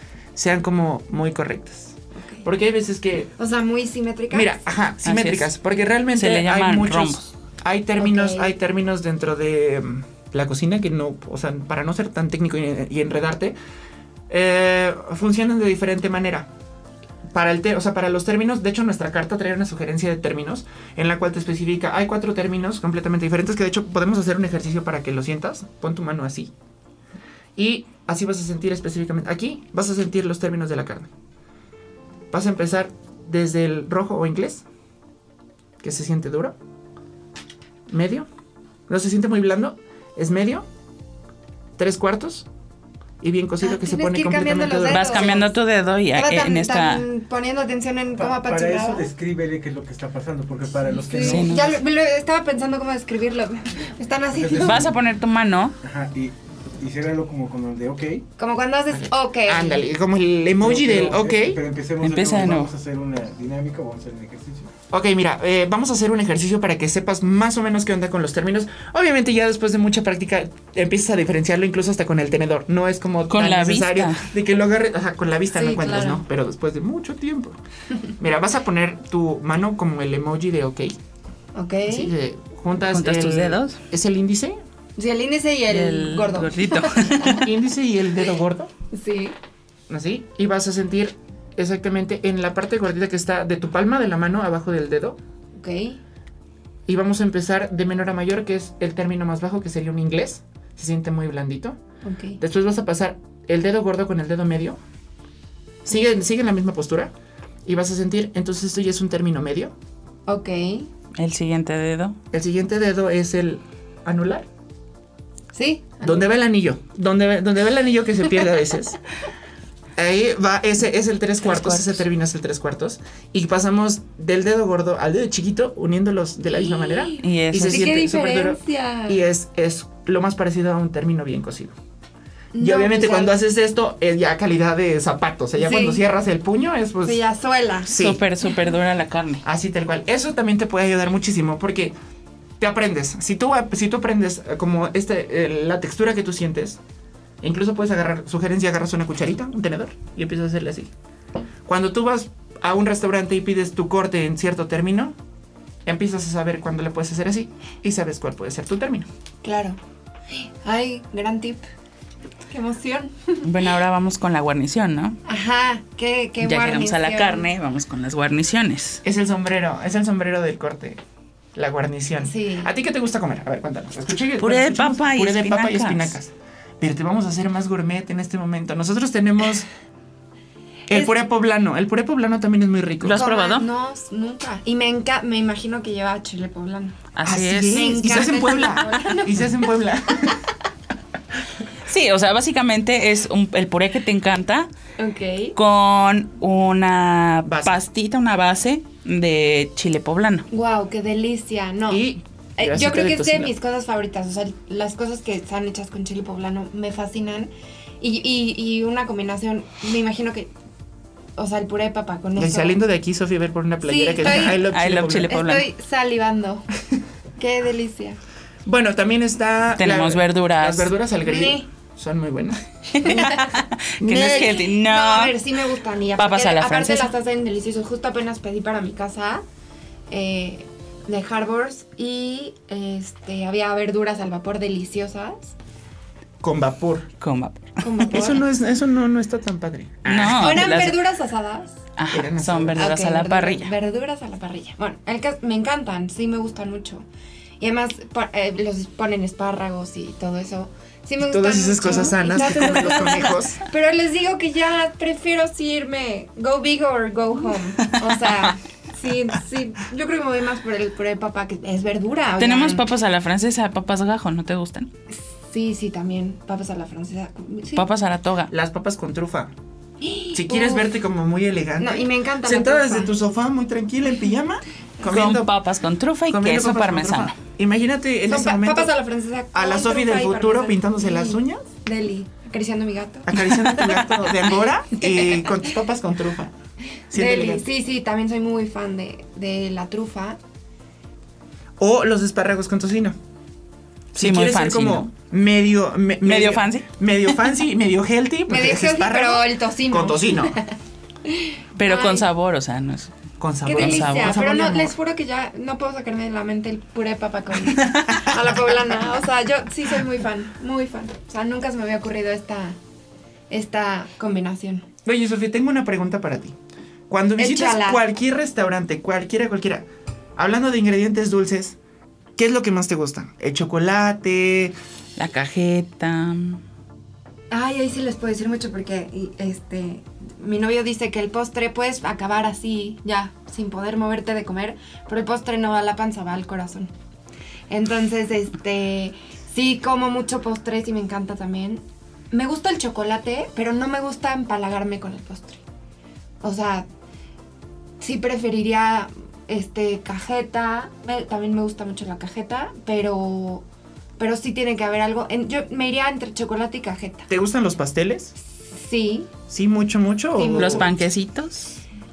sean como muy correctas. Ok. Porque hay veces que... O sea, muy simétrica. Mira, ajá, Así simétricas. es. Porque realmente Se le hay llaman muchos... rombos. Hay términos, Ok. hay términos dentro de mm, la cocina que no... O sea, para no ser tan técnico y, y enredarte, eh, funcionan de diferente manera. Para, el te- o sea, para los términos, de hecho nuestra carta trae una sugerencia de términos en la cual te especifica, hay cuatro términos completamente diferentes que de hecho podemos hacer un ejercicio para que lo sientas, pon tu mano así y así vas a sentir específicamente, aquí vas a sentir los términos de la carne. Vas a empezar desde el rojo o inglés, que se siente duro, medio, no se siente muy blando, es medio, tres cuartos y bien cocido Ah, que se tienes pone que ir cambiando completamente los duro. dedos. Vas cambiando tu dedo y Estaba eh, tan- en esta... tan poniendo atención en cómo Pa- para eso apachurraba. descríbele qué es lo que está pasando, porque para los que Sí, Sí, no. no. Ya lo- lo- estaba pensando cómo describirlo. Me Están haciendo. Vas a poner tu mano Ajá, y, y ciérralo como con el de ok. Como cuando haces ok. Ándale, como el emoji Pero- del ok. eh, Pero empecemos Empieza de nuevo. Vamos a hacer una dinámica, vamos a hacer un ejercicio. Ok, mira, eh, vamos a hacer un ejercicio para que sepas más o menos qué onda con los términos. Obviamente ya después de mucha práctica empiezas a diferenciarlo incluso hasta con el tenedor. No es como Con tan la necesario vista. de que lo agarres, ajá, con la vista Sí, no cuentas, claro. ¿no? Pero después de mucho tiempo. Mira, vas a poner tu mano como el emoji de ok. Ok. Así de, juntas Juntas el- tus dedos. ¿Es el índice? Sí, el índice y el, del gordo. gordito. índice y el dedo gordo. Sí. Así. Y vas a sentir exactamente en la parte gordita que está de tu palma de la mano abajo del dedo. Ok. Y vamos a empezar de menor a mayor, que es el término más bajo, que sería un inglés. Se siente muy blandito. Ok. Después vas a pasar el dedo gordo con el dedo medio. Sigue, sigue en la misma postura. Y vas a sentir, entonces esto ya es un término medio. Ok. El siguiente dedo. El siguiente dedo es el anular. ¿Sí? Donde ve el anillo, donde ve, donde ve el anillo que se pierde a veces. Ahí va, ese es el tres cuartos, cuartos. ese término es el tres cuartos. Y pasamos del dedo gordo al dedo chiquito, uniéndolos de la misma manera. Y Y eso se sí. qué siente súper duro. diferencia. Y eh, es, es lo más parecido a un término bien cocido. Y No, obviamente pues ya- cuando haces esto, es ya calidad de zapato. O sea, ya Sí. cuando cierras el puño, es pues. Sí, ya suela. sí. Súper, súper dura la carne. Así tal cual. Eso también te puede ayudar muchísimo porque te aprendes. Si tú, ap- si tú aprendes eh, como este, eh, la textura que tú sientes, incluso puedes agarrar, sugerencia, agarras una cucharita, un tenedor y empiezas a hacerle así. Cuando tú vas a un restaurante y pides tu corte en cierto término, empiezas a saber cuándo le puedes hacer así y sabes cuál puede ser tu término. Claro. Ay, gran tip. Qué emoción. Bueno, ahora vamos con la guarnición, ¿no? Ajá, qué, qué ya llegamos a la guarnición. carne, vamos con las guarniciones. Es el sombrero, es el sombrero del corte. La guarnición. Sí. ¿A ti qué te gusta comer? A ver, cuéntanos. Escuché que- Puré de escuchamos papa y Puré de papa y espinacas. espinacas. Pero te vamos a hacer más gourmet en este momento. Nosotros tenemos el Es- puré poblano. El puré poblano también es muy rico. Lo has Toma, probado? No, s- nunca. Y me encanta, me imagino que lleva chile poblano. Así, es. Me Y se hace en encanta el Puebla. poblano. Y se hace en Puebla. Sí, o sea, básicamente es un- el puré que te encanta Ok. con una Base. pastita, una base de chile poblano. Wow, qué delicia. No. Y Eh, grasita yo creo de que es de tocino. mis cosas favoritas. O sea, las cosas que están hechas con chile poblano me fascinan. Y, y- y una combinación, me imagino que. O sea, el puré de papa con Y eso. saliendo de aquí, Sofía, ver por una playera Sí, que dice estoy- I love I Chile love Poblano". Chile Poblano. Estoy salivando. qué delicia. Bueno, también está. Tenemos verduras. Ah, Las verduras al grill. Sí. Son muy buenas. Que no es healthy, no. a ver, sí me gustan. Y aparte, Papas a la aparte francesa. las hacen deliciosas. Justo apenas pedí para mi casa eh, de Harbors y este había verduras al vapor deliciosas. Con vapor. Con vapor. Con vapor. Eso no, es, eso no, no está tan padre. No, ¿O eran las- verduras asadas? Ajá, Eran son asadas. verduras Ok, a la verdura- parrilla. Verduras a la parrilla. Bueno, el cas- me encantan, sí me gustan mucho. Y además pa- eh, los ponen espárragos y todo eso. Sí me Y todas gustan esas mucho. cosas sanas Todas que esas comen los cosas sanas. conejos. Pero les digo que ya prefiero sí irme go big or go home. O sea, sí, sí. Yo creo que me voy más por el puré de papa, que es verdura. oigan. Tenemos papas a la francesa, papas gajo, ¿no te gustan? Sí, sí, también. Papas a la francesa. Sí. Papas a la toga. Las papas con trufa. Si quieres Uf. verte como muy elegante. No, y me encanta la Sentada trufa. desde tu sofá, muy tranquila, en pijama, comiendo con papas con trufa y comiendo queso papas con parmesano. trufa. Imagínate en Son ese pa- momento papas a la francesa. a la con Sofi del trufa y futuro parmesano. pintándose Sí. las uñas, Deli, acariciando a mi gato. acariciando tu gato de angora y con tus papas con trufa. Siendo Deli, elegante. sí, sí, también soy muy fan de, de la trufa. O los espárragos con tocino. Sí, muy quieres ser fancy, como ¿no? medio, me- ¿Medio fancy? Medio fancy, medio healthy. porque Me es dije, "Oye, espárrago pero el tocino. Con tocino. Pero Ay. con sabor, o sea, no es. Con sabor. Qué con delicia, sabor, pero sabor y no, amor. les juro que ya no puedo sacarme de la mente el puré de papa con a la poblana. O sea, yo sí soy muy fan, muy fan. O sea, nunca se me había ocurrido esta, esta combinación. Oye, Sofía, tengo una pregunta para ti. Cuando visitas Échala. cualquier restaurante, cualquiera, cualquiera, hablando de ingredientes dulces, ¿qué es lo que más te gusta? ¿El chocolate? La cajeta. Ay, ahí sí les puedo decir mucho porque y, este mi novio dice que el postre puedes acabar así, ya, sin poder moverte de comer, pero el postre no va a la panza, va al corazón. Entonces, este, sí como mucho postre, sí me encanta también. Me gusta el chocolate, pero no me gusta empalagarme con el postre. O sea, sí preferiría este cajeta, me- también me gusta mucho la cajeta, pero pero sí tiene que haber algo. En- yo me iría entre chocolate y cajeta. ¿Te gustan los pasteles? Sí, Sí, mucho, mucho. Sí, o- Los panquecitos.